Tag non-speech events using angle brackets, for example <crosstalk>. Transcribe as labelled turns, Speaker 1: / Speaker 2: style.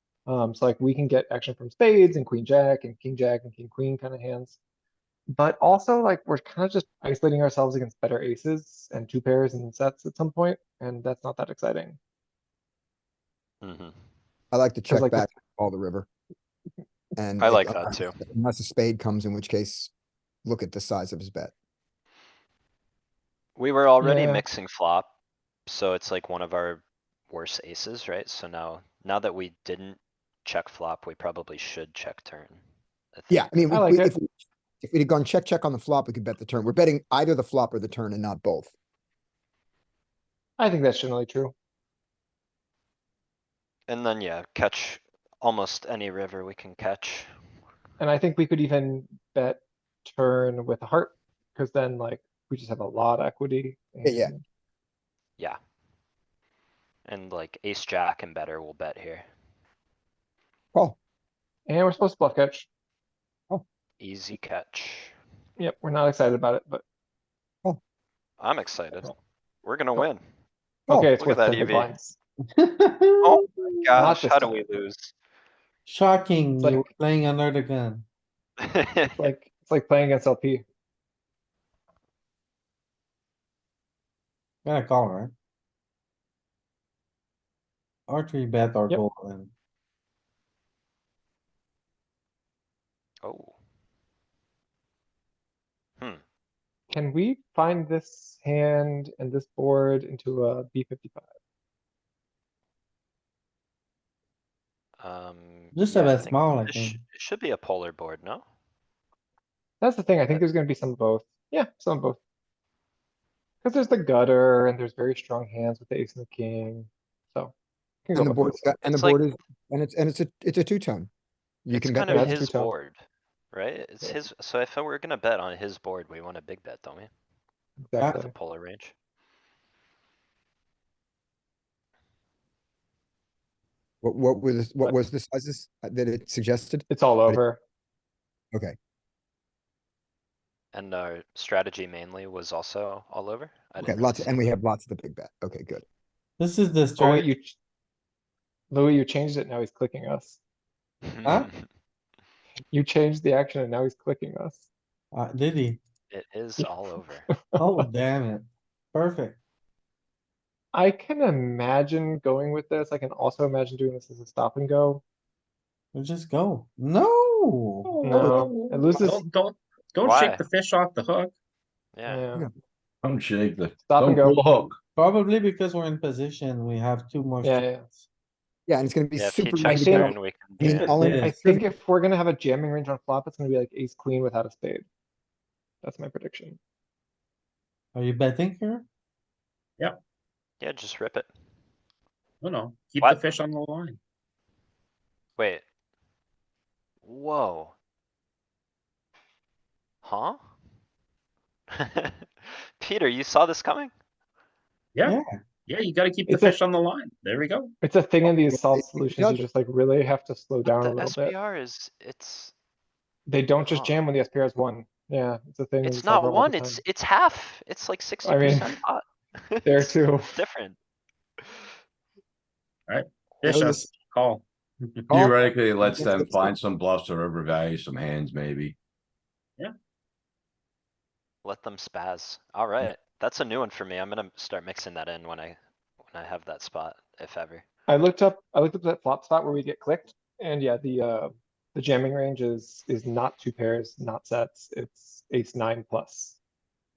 Speaker 1: Um, so like we can get action from spades and queen jack and king jack and king queen kind of hands. But also like we're kind of just isolating ourselves against better aces and two pairs and sets at some point, and that's not that exciting.
Speaker 2: Mhm.
Speaker 3: I like to check
Speaker 1: like the-
Speaker 3: back all the river. And.
Speaker 2: I
Speaker 3: if-
Speaker 2: like that too.
Speaker 3: Unless a spade comes, in which case, look at the size of his bet.
Speaker 2: We were already
Speaker 1: Yeah.
Speaker 2: mixing flop, so it's like one of our worst aces, right? So now, now that we didn't check flop, we probably should check turn. I
Speaker 3: Yeah, I
Speaker 2: think.
Speaker 3: mean,
Speaker 1: I like
Speaker 3: we- we-
Speaker 1: it.
Speaker 3: if, if we'd have gone check, check on the flop, we could bet the turn. We're betting either the flop or the turn and not both.
Speaker 1: I think that's generally true.
Speaker 2: And then, yeah, catch almost any river we can catch.
Speaker 1: And I think we could even bet turn with a heart, because then like we just have a lot of equity.
Speaker 3: yeah.
Speaker 1: and-
Speaker 2: Yeah. And like ace jack and better will bet here.
Speaker 3: Call.
Speaker 1: And we're supposed to bluff catch.
Speaker 2: Easy catch.
Speaker 1: Yep, we're not excited about it, but
Speaker 2: I'm excited. We're gonna win.
Speaker 1: <laughs>
Speaker 3: Call.
Speaker 1: okay, it's
Speaker 2: look
Speaker 1: worth
Speaker 2: at that
Speaker 3: E
Speaker 1: ten big
Speaker 2: EV.
Speaker 1: blinds.
Speaker 2: Oh my gosh,
Speaker 1: this
Speaker 2: how do
Speaker 1: time.
Speaker 2: we lose? <laughs>
Speaker 4: Shocking,
Speaker 1: It's
Speaker 4: you
Speaker 1: like-
Speaker 4: were playing under the gun.
Speaker 1: It's Like, it's like playing against LP.
Speaker 4: Gotta call, right? Or three bet or
Speaker 1: Yep.
Speaker 4: go in.
Speaker 2: Oh,
Speaker 1: Can we find this hand and this board into a B fifty-five?
Speaker 2: um.
Speaker 4: Just
Speaker 2: yeah,
Speaker 4: have
Speaker 2: I
Speaker 4: a
Speaker 2: think
Speaker 4: small, I
Speaker 2: this sh-
Speaker 4: think.
Speaker 2: It should be a polar board, no?
Speaker 1: That's the thing, I think there's gonna be some of both. Yeah, some of both. Cause there's the gutter and there's very strong hands with the ace and the king, so. can go
Speaker 3: And the
Speaker 1: both
Speaker 3: board's
Speaker 1: ways.
Speaker 3: got, and the
Speaker 2: It's like-
Speaker 3: board is, and it's, and it's a, it's a two-tone. You
Speaker 2: It's
Speaker 3: can
Speaker 2: kind
Speaker 3: bet
Speaker 2: of
Speaker 1: that's
Speaker 3: that.
Speaker 1: two
Speaker 2: his
Speaker 1: tone.
Speaker 2: board, right? It's
Speaker 1: Yeah.
Speaker 2: his, so if we're gonna bet on his board, we want a big bet, don't we? With a
Speaker 1: Exactly.
Speaker 2: polar range.
Speaker 3: What, what were the,
Speaker 1: But-
Speaker 3: what was the sizes uh, that it suggested?
Speaker 1: It's all
Speaker 3: it-
Speaker 1: over.
Speaker 3: Okay,
Speaker 2: And our strategy mainly was also all over? I
Speaker 3: okay,
Speaker 2: didn't <laughs>
Speaker 3: lots,
Speaker 2: really
Speaker 3: and
Speaker 2: see
Speaker 3: we
Speaker 2: it.
Speaker 3: have lots of the big bet. Okay, good.
Speaker 4: This is the
Speaker 1: Oh, wait,
Speaker 4: story.
Speaker 1: you. ch- Louis, you changed it, now he's clicking us.
Speaker 4: Huh?
Speaker 1: You changed the action and now he's clicking us.
Speaker 4: Uh, did he?
Speaker 1: <laughs>
Speaker 2: <laughs> It is
Speaker 3: <laughs>
Speaker 1: Yeah.
Speaker 2: all over.
Speaker 4: Oh, damn it. Perfect.
Speaker 1: I can imagine going with this, I can also imagine doing this as a stop and go.
Speaker 4: We just go. No.
Speaker 1: No, it loses,
Speaker 5: Don't, don't, don't
Speaker 2: Why?
Speaker 5: shake the fish off the hook.
Speaker 2: Yeah,
Speaker 1: yeah,
Speaker 3: Yeah.
Speaker 6: Don't shake the,
Speaker 1: stop
Speaker 6: don't
Speaker 1: and go,
Speaker 6: pull the hook.
Speaker 4: Probably because we're in position, we have two more.
Speaker 1: Yeah, yeah.
Speaker 4: shots.
Speaker 3: Yeah, and it's gonna be
Speaker 2: yeah, if he
Speaker 3: super.
Speaker 2: checks
Speaker 1: think-
Speaker 2: turn, we
Speaker 3: I
Speaker 2: can,
Speaker 3: mean,
Speaker 2: yeah.
Speaker 3: all in,
Speaker 4: Yeah.
Speaker 1: I think if we're gonna have a jamming range on flop, it's gonna be like ace queen without a spade. That's my prediction.
Speaker 4: Are you betting here?
Speaker 2: yeah, just rip it.
Speaker 5: No, no, keep the
Speaker 2: What?
Speaker 5: fish on the line.
Speaker 2: Wait. Whoa. Huh? <laughs> Peter, you saw this coming?
Speaker 5: Yeah, yeah, you gotta keep the
Speaker 1: It's a-
Speaker 5: fish on the line. There we go.
Speaker 1: It's a thing in these solved
Speaker 3: it's-
Speaker 1: solutions, you just like really have to slow
Speaker 2: But
Speaker 1: down a
Speaker 2: the
Speaker 1: little bit.
Speaker 2: SPR is, it's,
Speaker 1: They don't just
Speaker 2: Oh.
Speaker 1: jam when the SPR is one. Yeah, it's a thing. in
Speaker 2: it's
Speaker 1: these solved
Speaker 2: not
Speaker 1: all
Speaker 2: one,
Speaker 1: the
Speaker 2: it's,
Speaker 1: time.
Speaker 2: it's half. It's like sixty percent pot.
Speaker 1: <laughs> There
Speaker 2: It's
Speaker 1: too.
Speaker 2: Different.
Speaker 5: Fish
Speaker 3: Notice-
Speaker 5: us, call.
Speaker 3: Call.
Speaker 6: Theoretically, it lets
Speaker 3: Yes,
Speaker 6: them
Speaker 3: that's good.
Speaker 6: find some bluffs or overvalue some hands maybe.
Speaker 2: Let them spaz. Alright, that's a new one for me. I'm gonna start mixing that in when I, when I have that spot, if ever.
Speaker 1: I looked up, I looked up that flop spot where we get clicked, and yeah, the, uh, the jamming range is, is not two pairs, not sets, it's ace nine plus.